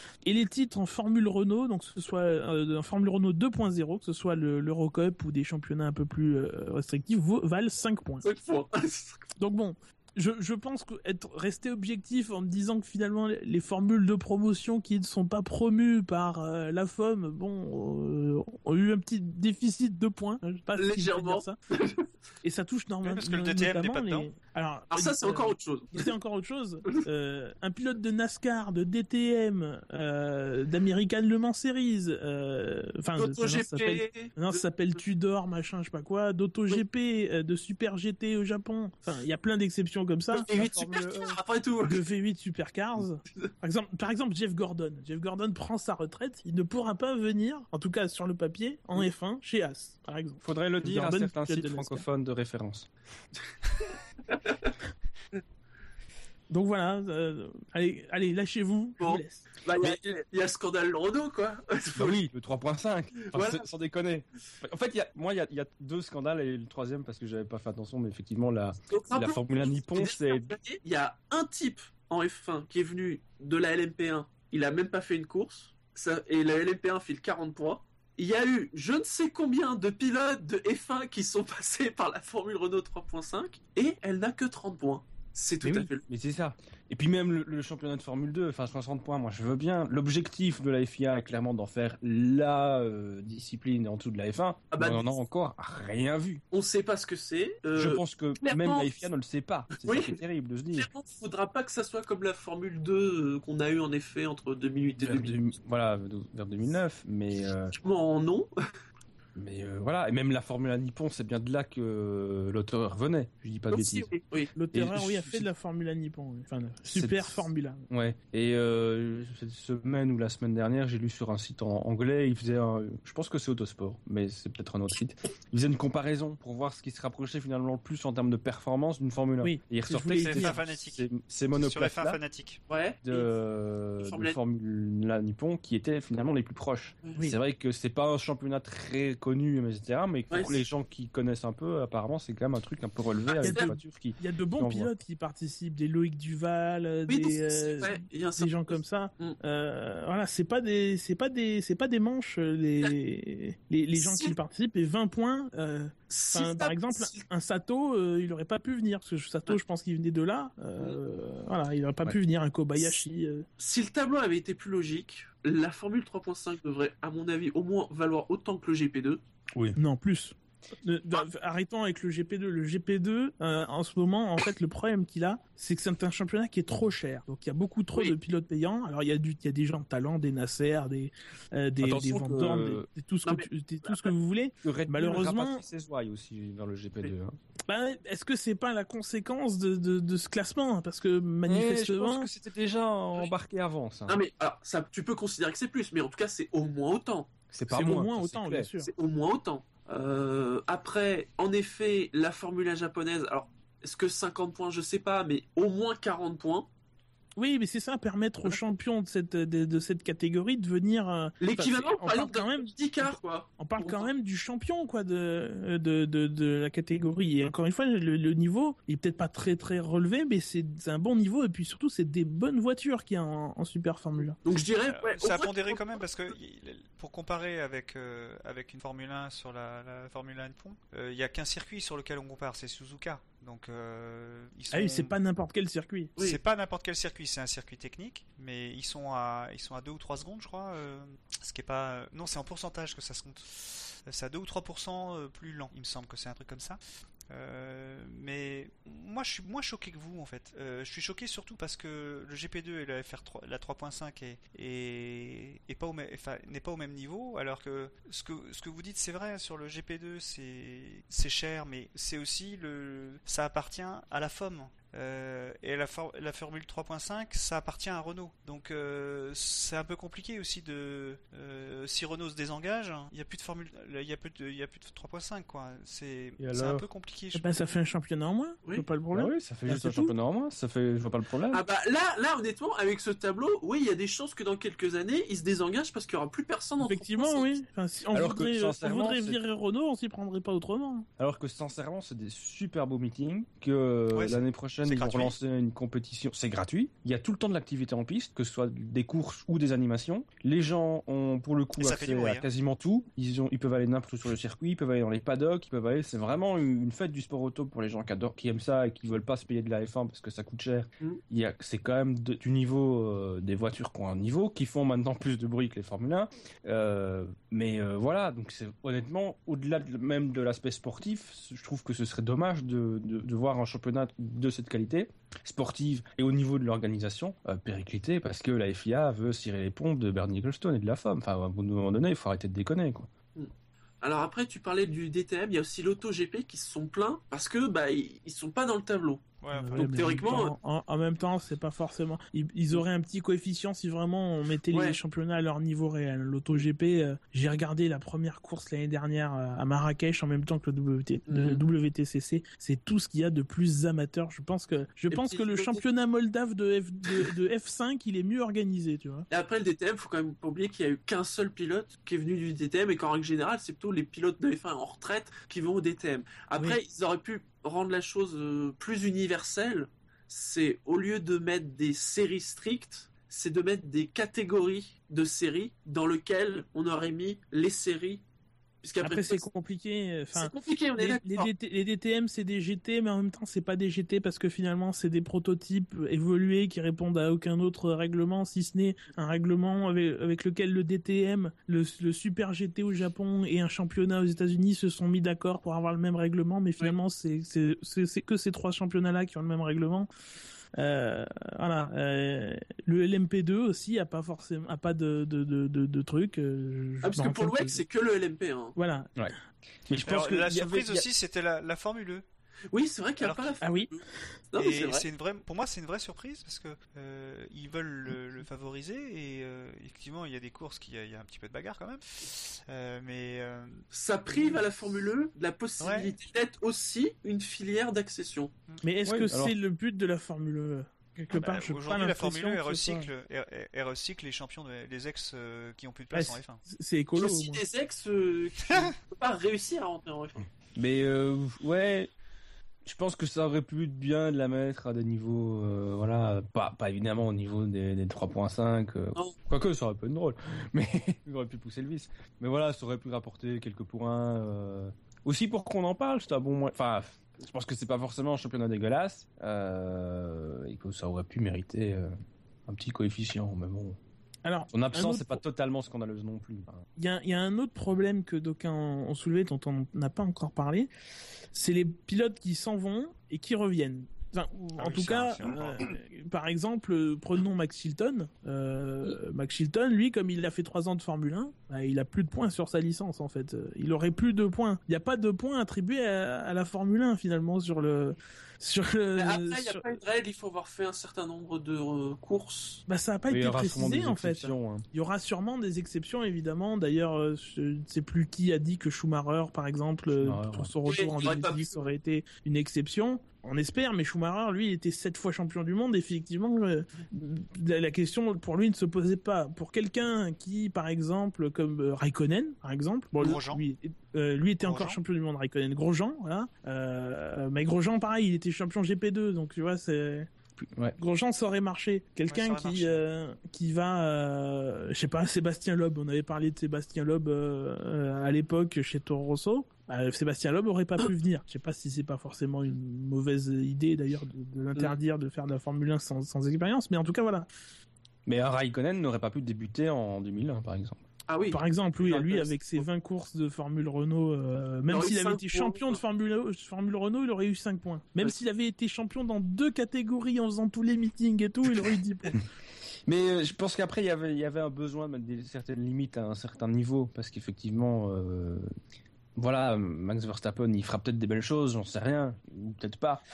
Et les titres en Formule Renault, donc que ce soit euh, en Formule Renault 2.0, que ce soit le- l'Eurocup ou des championnats un peu plus restrictifs, vaut- valent 5 points. Cinq fois. Donc bon, je, je pense que être resté objectif en me disant que finalement les, les formules de promotion qui ne sont pas promues par euh, la FOM, bon, euh, ont eu un petit déficit de points. Je sais pas si je peux Légèrement. dire ça. Et ça touche normalement. parce que le DTM n'est pas dedans. Alors, Alors ça, c'est euh, encore autre chose. c'est encore autre chose. Euh, un pilote de NASCAR, de DTM, euh, d'American Le Mans Series, enfin, de- ça, ça s'appelle- GP. non, ça s'appelle Tudor, machin, je sais pas quoi, d'AutoGP, euh, de Super GT au Japon. Enfin, il y a plein d'exceptions comme ça. Et 8 super après tout. De V8 Supercars. Par exemple, par exemple, Jeff Gordon. Jeff Gordon prend sa retraite. Il ne pourra pas venir, en tout cas sur le papier, en F1 chez As, par exemple. Faudrait le dire à Gordon, certains pilote sites francophones de référence. Donc voilà. euh, allez, allez, lâchez-vous. Bon. Bah, il y a- il y, a le scandale Renault, quoi. Bah oui, le 3.5. Enfin, Voilà. c'est- Sans déconner. En fait, il y a, moi, il y a, il y a deux scandales et le troisième parce que j'avais pas fait attention, mais effectivement, la, Donc, la rappelons- Formule 1 Nippon, c'est Il y a un type en F1 qui est venu de la LMP1. Il a même pas fait une course. Ça, et la LMP1 file 40 points. Il y a eu je ne sais combien de pilotes de F1 qui sont passés par la Formule Renault 3.5 et elle n'a que 30 points. C'est tout Mais à oui, fait mais c'est ça. Et puis même le, le championnat de Formule 2, enfin 60 points, moi je veux bien. L'objectif de la FIA est clairement d'en faire la euh, discipline en dessous de la F1. Ah bah, on en a encore rien vu. On sait pas ce que c'est. Euh, je pense que même la FIA ne le sait pas. C'est Oui. terrible de se dire. Clairement, il faudra pas que ça soit comme la Formule 2 euh, qu'on a eu en effet entre 2008 et Vers 2012. deux- voilà, vers 2009. Mais, euh, Clairement, non. Mais euh, voilà. Et même la Formule 1 Nippon, c'est bien de là que euh, l'auteur venait. Je dis pas de bêtises. oui, oui. Et oui, a fait de la Formule 1 Nippon. oui. Enfin, Super C'est- Formula. Ouais. Et euh, cette semaine ou la semaine dernière, j'ai lu sur un site en anglais, il faisait, un- je pense que c'est Autosport, mais c'est peut-être un autre site. Il faisait une comparaison pour voir ce qui se rapprochait finalement le plus en termes de performance d'une Formule 1. Oui, Et il c'est ressortait voulais que dire. c'était F1 fanatique. ces, monoplaces F1 là fanatique. Ouais. de, Et- de Formule- Formule 1 Nippon qui étaient finalement les plus proches. Oui. C'est vrai que c'est pas un championnat très connu, etc. Mais pour Ouais, les gens qui connaissent un peu, apparemment, c'est quand même un truc un peu relevé Ah, avec c'est des vrai. voitures qui. Il y a de bons pilotes qui participent, des Loïc Duval, euh, Oui, des, euh, des certain- gens comme ça. Mm. Euh, voilà, c'est pas des, c'est pas des, c'est pas des manches euh, les, les, les gens Si- qui participent et 20 points. euh, Si par exemple, si- un Sato, euh, il aurait pas pu venir parce que Sato, Ouais. je pense qu'il venait de là. euh, Voilà, il aurait pas Ouais. pu venir. Un Kobayashi. euh, Si le tableau avait été plus logique, la Formule 3.5 devrait, à mon avis, au moins valoir autant que le GP2. Non, plus. Bah, Arrêtons avec le GP2. Le GP2, euh, en ce moment, en fait, le problème qu'il a, c'est que c'est un championnat qui est trop cher. Donc, il y a beaucoup trop Oui. de pilotes payants. Alors, il y a du, il y a des gens de talent, des Nasser, des, euh, des, des Van que- des- des- tout ce Non, que, tu- des- tout ce que vous voulez. Malheureusement- ses aussi vers le GP2. hein. Bah, est-ce que c'est pas la conséquence de, de, de ce classement? Parce que Eh, je manifestement, pense que c'était déjà embarqué avant ça. Non mais alors, ça, tu peux considérer que c'est plus, mais en tout cas c'est au moins autant. c'est pas c'est au moins, autant, bien sûr. C'est au moins autant. Euh, après, en effet, la Formule 1 japonaise, alors est-ce que 50 points, je sais pas, mais au moins 40 points. Oui, mais c'est ça, permettre aux champions de cette, de, de cette catégorie de venir. euh, L'équivalent, enfin, par exemple, quand même. handicap, quoi. On parle quand même du champion quoi de de, de, de la catégorie et encore une fois le, le niveau il est peut-être pas très très relevé mais c'est un bon niveau et puis surtout c'est des bonnes voitures qu'il y a en, en Super Formule 1. Donc je dirais, Euh, ouais, ça a pondéré quand même parce que pour comparer avec euh, avec une Formule 1 sur la, la Formule 1 de pont, euh, il y a qu'un circuit sur lequel on compare, c'est Suzuka. Donc euh, ils sont Ah oui, c'est pas n'importe quel circuit. Oui. c'est pas n'importe quel circuit, c'est un circuit technique, mais ils sont à ils sont à 2 ou 3 secondes, je crois, euh, ce qui est pas non, c'est en pourcentage que ça se compte. Euh, C'est à 2 ou 3% euh, plus lent, il me semble que c'est un truc comme ça. Euh, mais moi je suis moins choqué que vous en fait. Euh, je suis choqué surtout parce que le GP2 et la FR3, la 3.5 est, est, est pas au même, enfin, n'est pas au même niveau, alors que ce que vous dites c'est vrai sur le GP2 c'est c'est cher, mais c'est aussi le ça appartient à la FOM. Euh, et la, for- la Formule 3.5, ça appartient à Renault. Donc euh, c'est un peu compliqué aussi de euh, si Renault se désengage, il y a plus de Formule, il y a plus de, il y a plus de 3.5 quoi. C'est un peu compliqué. je Eh ben, ça fait un championnat en moins, Oui. c'est pas le Bah problème. oui, ça fait juste un tout. championnat en moins. Ça fait, je vois pas le problème. Ah bah là, là honnêtement, avec ce tableau, oui, il y a des chances que dans quelques années, ils se désengagent parce qu'il y aura plus personne en Effectivement, 3.5. oui. Enfin, si on Alors que, voudrait, on sincèrement, voudrait c'est- virer Renault, on s'y prendrait pas autrement. Alors que sincèrement, c'est des super beaux meetings. Que Ouais, l'année prochaine, c'est ils vont gratuit. relancer une compétition. C'est gratuit. Il y a tout le temps de l'activité en piste, que ce soit des courses ou des animations. Les gens ont pour le coup accès à hein. quasiment tout. Ils ont, ils peuvent aller n'importe où sur le circuit, ils peuvent aller dans les paddocks, ils peuvent aller. C'est vraiment une une fête du sport auto pour les gens qui adorent, qui aiment ça et qui veulent pas se payer de la F1 parce que ça coûte cher. Mm. Il y a, c'est quand même de- du niveau euh, des voitures qui ont un niveau, qui font maintenant plus de bruit que les Formule 1. Euh, mais euh, voilà, donc c'est honnêtement au-delà de- même de l'aspect sportif, je trouve que ce serait dommage de, de, de voir un championnat de cette sportive et au niveau de l'organisation euh, péricliter parce que la FIA veut cirer les pompes de Bernie Ecclestone et de la femme. Enfin, à un moment donné, il faut arrêter de déconner, quoi. Alors après, tu parlais du DTM, il y a aussi l'AutoGP qui se sont plaints parce que bah ils, ils sont pas dans le tableau. Ouais, enfin, donc, théoriquement, en même temps, en, en même temps, c'est pas forcément. Ils, ils auraient un petit coefficient si vraiment on mettait Ouais. les championnats à leur niveau réel. L'AutoGP, euh, j'ai regardé la première course l'année dernière euh, à Marrakech en même temps que le, WT, le Mhm. WTCC. C'est tout ce qu'il y a de plus amateur. Je pense que je Et pense puis, que le championnat moldave de, F, de, de F5, il est mieux organisé, tu vois. Et après le DTM, faut quand même pas oublier qu'il y a eu qu'un seul pilote qui est venu du DTM et qu'en règle générale, c'est plutôt les pilotes de F1 en retraite qui vont au DTM. Après, ils auraient pu rendre la chose euh, plus universelle. C'est au lieu de mettre des séries strictes, c'est de mettre des catégories de séries dans lesquelles on aurait mis les séries. Après, c'est compliqué. Enfin, c'est compliqué, on est les, les d'accord. DT les DTM c'est des GT mais en même temps c'est pas des GT parce que finalement c'est des prototypes évolués qui répondent à aucun autre règlement si ce n'est un règlement avec, avec lequel le DTM le, le Super GT au Japon et un championnat aux États-Unis se sont mis d'accord pour avoir le même règlement mais finalement c'est que ces trois championnats là qui ont le même règlement euh, voilà euh, le LMP2 aussi a pas forcément a pas de de de de, de trucs euh, Ah, parce que pour le WEC, c'est que le LMP. hein. voilà Mais je pense Alors, que la avait- surprise aussi, c'était la, la Formule E. Oui, c'est vrai qu'il n'y a Alors pas la ah oui. Non, mais c'est et vrai. c'est une vraie, pour moi, c'est une vraie surprise parce que euh, ils veulent le, le favoriser et euh, effectivement, il y a des courses qui, il y a un petit peu de bagarre quand même. Euh, mais euh, Ça prive à la Formule E de la possibilité d'être aussi une filière d'accession. Mais est-ce Oui, que alors- c'est le but de la Formule E Quelque bah, part, je aujourd'hui, la Formule E elle l'impression que recycle, elle, elle recycle les champions, de- les ex euh, qui ont plus de place en F1. c'est- écolo. aussi des ex euh, qui ne peuvent pas réussir à rentrer en F1. Mais euh, ouais, je pense que ça aurait pu être bien de la mettre à des niveaux, euh, voilà, pas, pas évidemment au niveau des, des 3.5. euh, quoique ça aurait pu être drôle, mais il aurait pu pousser le vice. Mais voilà, ça aurait pu rapporter quelques points. euh, Aussi pour qu'on en parle, c'est un bon. Enfin, je pense que c'est pas forcément un championnat dégueulasse euh, et que ça aurait pu mériter un petit coefficient. Mais bon, Alors, son absence autre c'est pas totalement scandaleuse non plus. hein. il y a, il y a un autre problème que d'aucuns ont soulevé, dont on n'a pas encore parlé, c'est les pilotes qui s'en vont et qui reviennent. Enfin, Ah en oui, tout cas, euh, par exemple, euh, prenons Max Chilton. Euh, Max Chilton, lui, comme il a fait trois ans de Formule 1, bah, il a plus de points sur sa licence en fait. Il aurait plus de points. Il n'y a pas de points attribués à, à la Formule 1 finalement sur le sur le. Après, il n'y a sur- pas une règle, il faut avoir fait un certain nombre de euh, courses. Bah, ça n'a pas y été précisé en fait. exceptions, hein. Il y aura sûrement des exceptions, évidemment. D'ailleurs, euh, je ne sais plus qui a dit que Schumacher, par exemple, euh, Schumacher, pour son retour Oui, en il aurait pas 2010 pu. aurait été une exception. On espère, mais Schumacher, lui, était sept fois champion du monde. Effectivement, euh, la, question pour lui ne se posait pas. Pour quelqu'un qui, par exemple, comme euh, Raikkonen, par exemple, bon, Grosjean. lui, euh, lui était Grosjean. encore champion du monde, Raikkonen, Grosjean, voilà. Euh, mais Grosjean, pareil, il était champion GP2, donc tu vois, c'est. Ouais. Grosjean ça aurait marché. Quelqu'un qui marché. euh, qui va, euh, je sais pas, Sébastien Loeb. On avait parlé de Sébastien Loeb euh, à l'époque chez Toro Rosso. Euh, Sébastien Loeb aurait pas pu venir. Je sais pas si c'est pas forcément une mauvaise idée d'ailleurs de, de l'interdire de faire de la Formule 1 sans, sans expérience, mais en tout cas voilà. Mais un Raikkonen n'aurait pas pu débuter en 2001, par exemple. Ah oui. Par exemple, oui, lui avec ses 20 courses de Formule Renault, euh, même s'il avait été points. champion de Formule, Formule Renault, il aurait eu 5 points. Même s'il avait été champion dans deux catégories en faisant tous les meetings et tout, il aurait eu 10 points. Mais euh, je pense qu'après, il y avait, il y avait un besoin de mettre des, certaines limites à un certain niveau, parce qu'effectivement, euh, voilà, Max Verstappen, il fera peut-être des belles choses, j'en sais rien, ou peut-être pas.